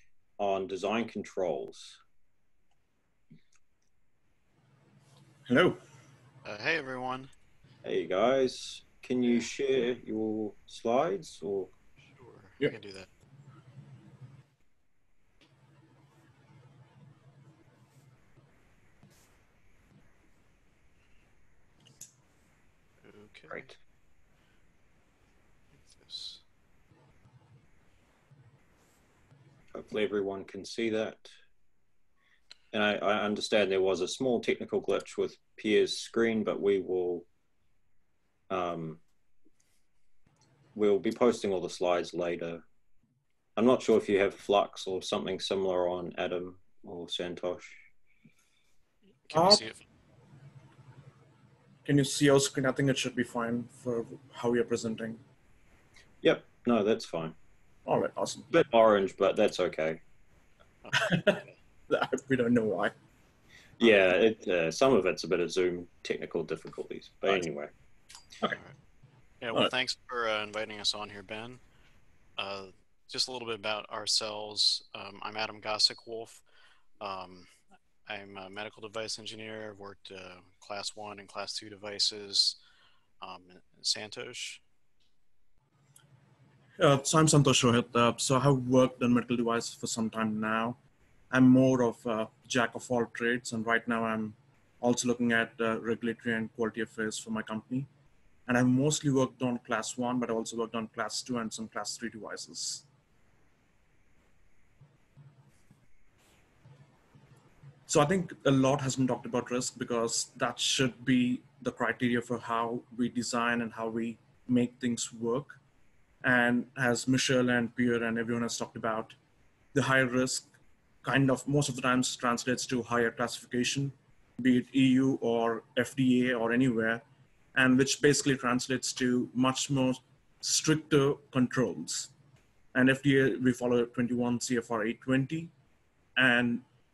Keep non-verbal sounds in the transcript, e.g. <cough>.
on design controls. Hello. Uh, hey everyone. Hey guys, can you share your slides or? Sure, Yeah. I can do that. Okay. Great. like this. Hopefully everyone can see that. And I, I understand there was a small technical glitch with Pierre's screen, but we will um, we'll be posting all the slides later. I'm not sure if you have Flux or something similar on Adam or Santosh. Can Uh, you see it? Can you see our screen? I think it should be fine for how we are presenting. Yep, no, that's fine. All right, awesome. bit orange, but that's okay. <laughs> we don't know why. Yeah, it, uh, some of it's a bit of Zoom technical difficulties, but Right. anyway. Yeah, well, Alright. thanks for uh, inviting us on here, Ben. Uh, just a little bit about ourselves. Um, I'm Adam Gosik-Wolfe. Um, I'm a medical device engineer. I've worked uh, class one and class two devices. Um, in Santosh. Uh, so I'm Santosh Rohit. Uh, so I have worked on medical devices for some time now. I'm more of a jack of all trades, and right now I'm also looking at uh, regulatory and quality affairs for my company. And I've mostly worked on class one, but I also worked on class two and some class three devices. So I think a lot has been talked about risk because that should be the criteria for how we design and how we make things work. And as Michelle and Pierre and everyone has talked about, the higher risk kind of most of the times translates to higher classification, be it EU or FDA or anywhere, and which basically translates to much more stricter controls. And FDA, we follow 21 CFR 820. And